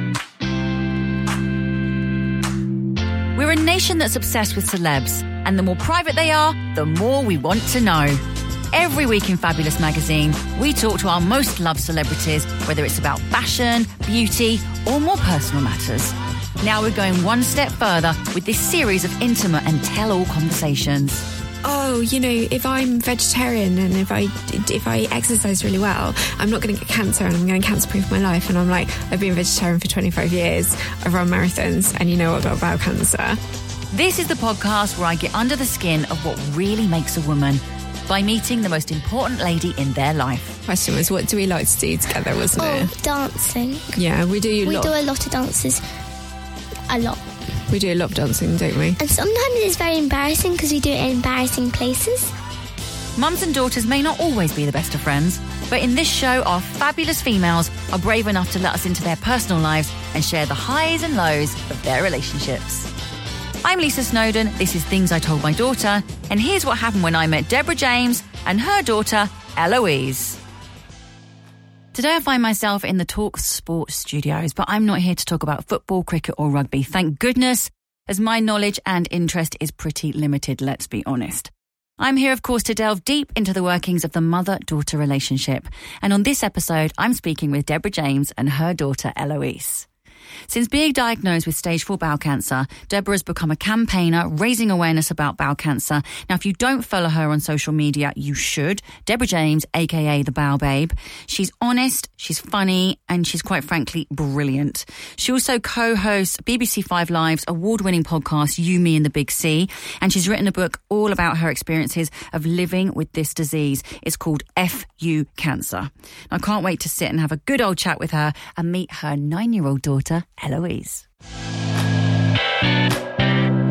We're a nation that's obsessed with celebs, and the more private they are, the more we want to know. Every week in Fabulous Magazine, we talk to our most loved celebrities, whether it's about fashion, beauty, or more personal matters. Now we're going one step further with this series of intimate and tell all conversations. oh, you know, if I'm vegetarian and if I if I exercise really well, I'm not going to get cancer and I'm going to cancer-proof my life. And I'm like, I've been vegetarian for 25 years. I've run marathons, and you know what about bowel cancer? This is the podcast where I get under the skin of what really makes a woman by meeting the most important lady in their life. Question was, what do we like to do together? Wasn't Oh, it? dancing. Yeah, we do a We lot. do a lot of dances. A lot. we do a lot of dancing, don't we? And sometimes it's very embarrassing because we do it in embarrassing places. Mums and daughters may not always be the best of friends, but in this show, our fabulous females are brave enough to let us into their personal lives and share the highs and lows of their relationships. I'm Lisa Snowden, this is Things I Told My Daughter, and here's what happened when I met Deborah James and her daughter, Eloise. Today I find myself in the Talk Sports studios, but I'm not here to talk about football, cricket, or rugby. Thank goodness, as my knowledge and interest is pretty limited, let's be honest. I'm here, of course, to delve deep into the workings of the mother daughter relationship. And on this episode, I'm speaking with Deborah James and her daughter Eloise. Since being diagnosed with stage 4 bowel cancer, Deborah has become a campaigner raising awareness about bowel cancer. Now, if you don't follow her on social media, you should. Deborah James, aka the Bowel Babe. She's honest, she's funny, and she's quite frankly brilliant. She also co hosts BBC Five Live's award winning podcast, You, Me, and the Big C. And she's written a book all about her experiences of living with this disease. It's called FU Cancer. I can't wait to sit and have a good old chat with her and meet her nine year old daughter, Eloise.